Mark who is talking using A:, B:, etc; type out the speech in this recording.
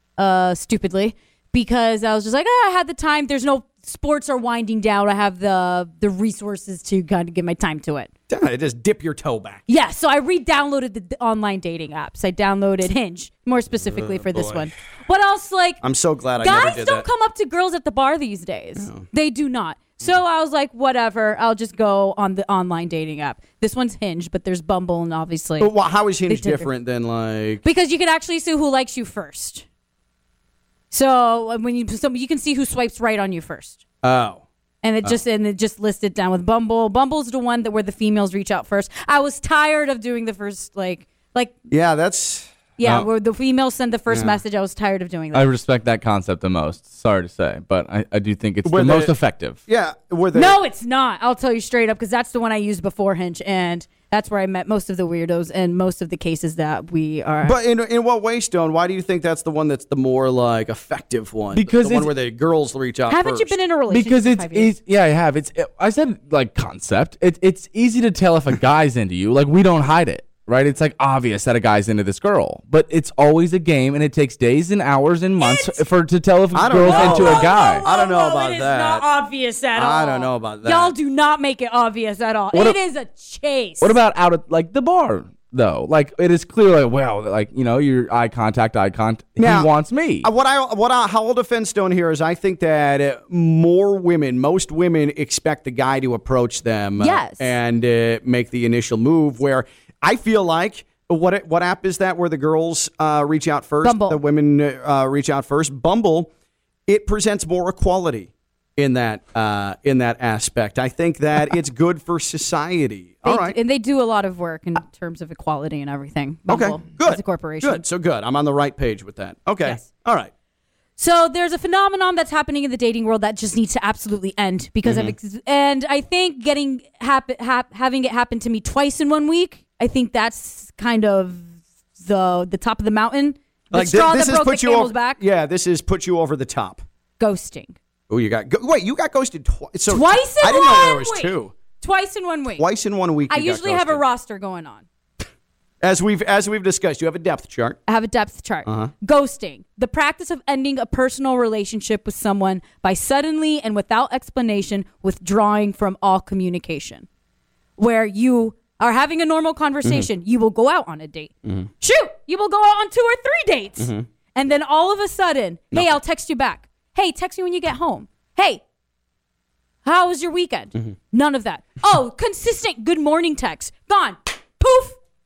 A: uh, stupidly, because I was just like, oh, I had the time. There's no sports are winding down. I have the the resources to kind of give my time to it.
B: Yeah, Just dip your toe back.
A: Yeah, so I re-downloaded the d- online dating apps. I downloaded Hinge, more specifically for this one. What else? Like
B: I'm so glad I
A: guys
B: never did
A: don't
B: that.
A: come up to girls at the bar these days. They do not. So I was like, whatever. I'll just go on the online dating app. This one's Hinge, but there's Bumble and obviously
B: But wha- how is Hinge
A: took her.
B: different than like?
A: because you can actually see who likes you first. So uh, when you so you can see who swipes right on you first.
B: Oh,
A: And it just and it just listed down with Bumble. Bumble's the one that where the females reach out first. I was tired of doing the first like like
B: yeah, that's
A: yeah,
C: Oh.
A: where the females send the first message. I was tired of doing
C: I
A: that.
C: respect that concept the most. Sorry to say, but I, I do think it's
B: Where
C: the
B: the-
C: most effective.
B: yeah. Were they,
A: no, it's not. I'll tell you straight up because that's the one I used before Hinge, and that's where I met most of the weirdos and most of the cases that we are.
B: But in in what way, Stone? Why do you think that's the one that's the more like effective one?
C: Because
B: the one
C: it's-
B: where the girls reach out.
A: haven't you
B: first?
A: been in a relationship?
C: because
A: for
C: it's,
A: five years?
C: it's yeah i have it's i said like concept it, it's easy to tell if a guy's into you like we don't hide it right it's like obvious that a guy's into this girl but it's always a game and it takes days and hours and months for to tell if a
B: I don't
C: girl's
B: know.
C: into
B: No,
C: a guy
B: I don't know about
A: it is
B: that.
A: not obvious at all.
B: I don't know about that.
A: Y'all do not make it obvious at all.
C: What
A: It
C: a-
A: is a chase.
C: what about out at like the bar though like it is clear like well like you know your eye contact eye contact
B: Now-
C: he wants me
B: Uh, What I what I, how I'll defend Stone here is I think that uh, more women, most women expect the guy to approach them uh,
D: Yes.
B: and uh, make the initial move. Where I feel like what it- what app is that where the girls uh, reach out first,
A: Bumble.
B: the women uh, reach out first. Bumble, it presents more equality in that uh, in that aspect. I think that it's good for society.
A: They,
B: All right.
A: And they do a lot of work in terms of equality and everything. Bumble,
B: okay. Good.
A: As a corporation.
B: Good. So good. I'm on the right page with that. Okay.
A: Yes.
B: All right.
A: So there's a phenomenon that's happening in the dating world that just needs to absolutely end because of
B: Mm-hmm.
A: ex- and I think getting happen hap- having it happen to me twice in one week. I think that's kind of the the top of the mountain. The
B: like thi-
A: straw
B: this
A: that
B: has
A: broke
B: put
A: the
B: you
A: camel's
B: over,
A: back.
B: Yeah, this is put you over the top.
A: Ghosting
B: Oh, you got go, wait, you got ghosted twice. So
A: Twice in
B: I didn't know there
A: one
B: was
A: week.
B: two.
A: twice in one week.
B: Twice in one week.
A: I
B: you got
A: usually have a
B: ghosted.
A: roster going on.
B: As we've as we've discussed, you have a depth chart.
A: I have a depth chart.
B: Uh-huh.
A: Ghosting, the practice of ending a personal relationship with someone by suddenly and without explanation withdrawing from all communication. Where you are having a normal conversation, you will go out on a date. Shoot, you will go out on two or three dates. And then all of a sudden, hey, I'll text you back. Hey, text me when you get home. Hey, how was your weekend? None of that. Oh, consistent good morning text. Gone. Poof.